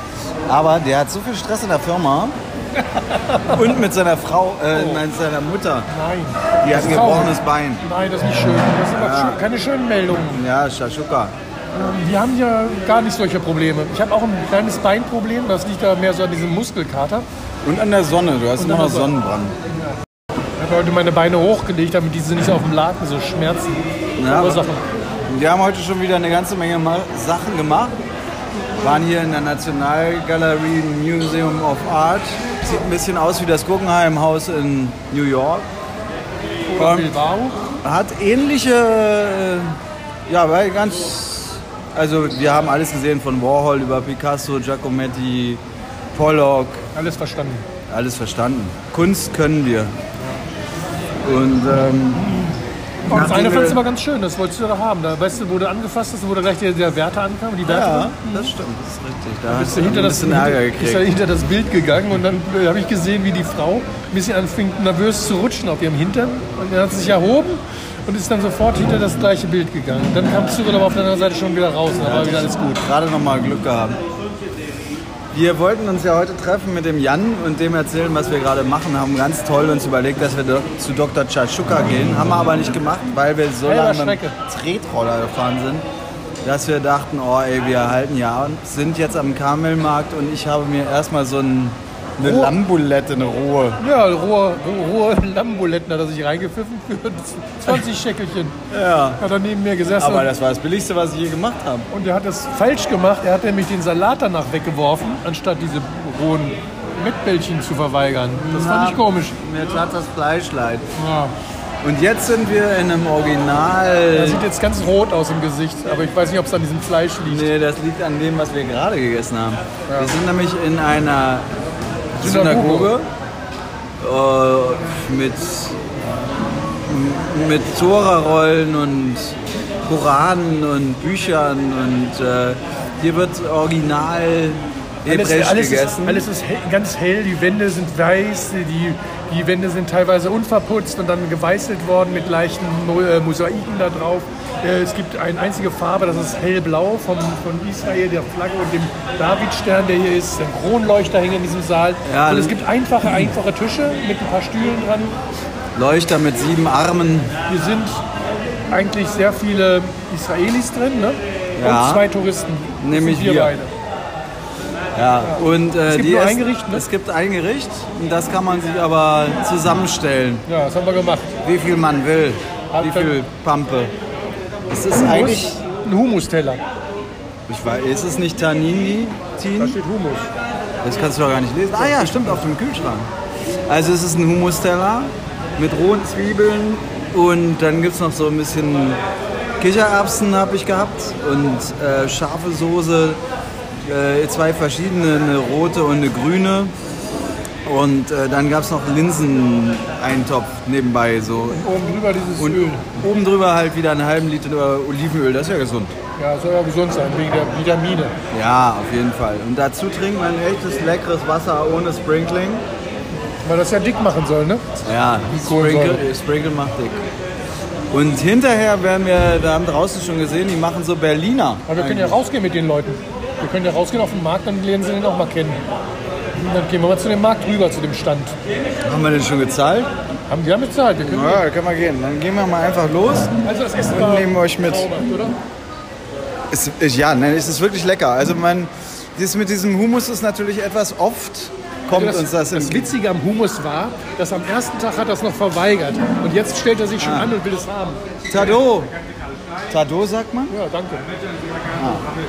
Aber der hat so viel Stress in der Firma und mit seiner Frau, äh, nein, seiner Mutter. Nein. Die Das hat ein ist traurig. gebrochenes Bein. Nein, das ist nicht schön. Das sind aber schön, keine schönen Meldungen. Ja, Shashuka. Die haben ja gar nicht solche Probleme. Ich habe auch ein kleines Beinproblem, das liegt da mehr so an diesem Muskelkater. Und an der Sonne, du hast Und immer an noch der Sonne. Sonnenbrand. Ich habe heute meine Beine hochgelegt, damit diese nicht auf dem Laken so Schmerzen Ja, aber- verursachen. Wir haben heute schon wieder eine ganze Menge Ma- Sachen gemacht. Waren hier in der Nationalgalerie Museum of Art. Sieht ein bisschen aus wie das Guggenheim-Haus in New York. Oder Ähm, Bilbao. Hat ähnliche, äh, ja, weil ganz, also wir haben alles gesehen von Warhol über Picasso, Giacometti, Pollock, Alles verstanden. alles verstanden. Kunst können wir. Und ähm, Und das nachdem eine wir- fand ich immer ganz schön, das wolltest du da haben. Da, weißt du, wo du angefasst hast, wo da gleich der, der Wärter ankam, die Wärter. ja, das stimmt, das ist richtig. Da Bist hast du du ein hinter das, bisschen Ärger hinter, ist er gekriegt. hinter das Bild gegangen und dann äh, habe ich gesehen, wie die Frau ein bisschen anfing, nervös zu rutschen auf ihrem Hintern. Und er hat sich erhoben und ist dann sofort hinter das gleiche Bild gegangen. Und dann kam Cyril aber auf der anderen Seite schon wieder raus. Da war wieder alles gut. Gerade nochmal Glück gehabt. Wir wollten uns ja heute treffen mit dem Jan und dem erzählen, was wir gerade machen. Haben ganz toll uns überlegt, dass wir do zu Dr. Tschaschuka gehen. Haben wir aber nicht gemacht, weil wir so Selber lange mit dem Strecke. Tretroller gefahren sind, dass wir dachten, oh ey, wir halten ja und sind jetzt am Kamelmarkt und ich habe mir erstmal so ein, eine Ruhe. Lambulette, eine Ruhe. Ja, rohe, rohe Lamboletten hat er sich reingepfiffen für 20 Schäckelchen. Ja. Hat er neben mir gesessen. Aber das war das Billigste, was ich je gemacht habe. und er hat das falsch gemacht. Er hat nämlich den Salat danach weggeworfen, anstatt diese rohen Mettbällchen zu verweigern. Das fand ich komisch. Mir tat das Fleisch leid. Ja. Und jetzt sind wir in einem Original. Er sieht jetzt ganz rot aus im Gesicht, aber ich weiß nicht, ob es an diesem Fleisch liegt. Nee, das liegt an dem, was wir gerade gegessen haben. Wir sind nämlich in einer Synagoge Synagoge. äh, mit, mit Tora-Rollen und Koranen und Büchern und äh, hier wird original Alles, hebräisch alles, ist, gegessen. alles ist hell, ganz hell, die Wände sind weiß, die, die Wände sind teilweise unverputzt und dann geweißelt worden mit leichten Mo äh, Mosaiken da drauf. Äh, es gibt eine einzige Farbe, das ist hellblau vom, von Israel, der Flagge und dem Davidstern, der hier ist. Der Kronleuchter hängt in diesem Saal. Ja, und es ne? gibt einfache, einfache Tische mit ein paar Stühlen dran. Leuchter mit sieben Armen. Hier sind eigentlich sehr viele Israelis drin ne? Ja. und zwei Touristen. Das Nämlich sind wir wir. beide. Ja. Und, äh, gibt die nur ein essen- Gericht, ne? Es gibt ein Gericht und das kann man sich aber zusammenstellen. Ja, das haben wir gemacht. Wie viel man will, wie Hat- viel Pampe. Es ist Humus, eigentlich. ein Humusteller. Ich weiß, ist es nicht Tanini? Da Tin? steht Humus. Das kannst du doch gar nicht lesen. Ah ja, stimmt, auf dem Kühlschrank. Also es ist ein Humusteller mit rohen Zwiebeln und dann gibt es noch so ein bisschen Kichererbsen habe ich gehabt und äh, scharfe Soße, äh, zwei verschiedene, eine rote und eine grüne. Und äh, dann gab es noch Linseneintopf nebenbei so. Oben drüber dieses Und Öl. oben drüber halt wieder einen halben Liter äh, Olivenöl, das ist ja gesund. Ja, soll ja gesund sein, wegen der Vitamine. Ja, auf jeden Fall. Und dazu trinkt man echtes leckeres Wasser ohne Sprinkling. Weil das ja dick machen soll, ne? Ja, Kohlensäure. Sprinkle, Sprinkle macht dick. Und hinterher werden wir, wir haben draußen schon gesehen, die machen so Berliner. Aber wir können ja rausgehen mit den Leuten. Wir können ja rausgehen auf den Markt, dann lernen sie den auch mal kennen. Und dann gehen wir mal zu dem Markt rüber, zu dem Stand. Haben wir denn schon gezahlt? Haben wir bezahlt? Wir können Ja, können wir gehen. Dann gehen wir mal einfach los. also das Essen Und war nehmen euch mit. zaubert, Oder? Es, es, ja, nein, es ist wirklich lecker. Also man, das mit diesem Humus ist natürlich etwas oft, kommt Das, uns das in das Witzige am Humus war, dass am ersten Tag hat er es noch verweigert. Und jetzt stellt er sich Ah. schon an und will es haben. Tado. Tado sagt man? Ja, danke.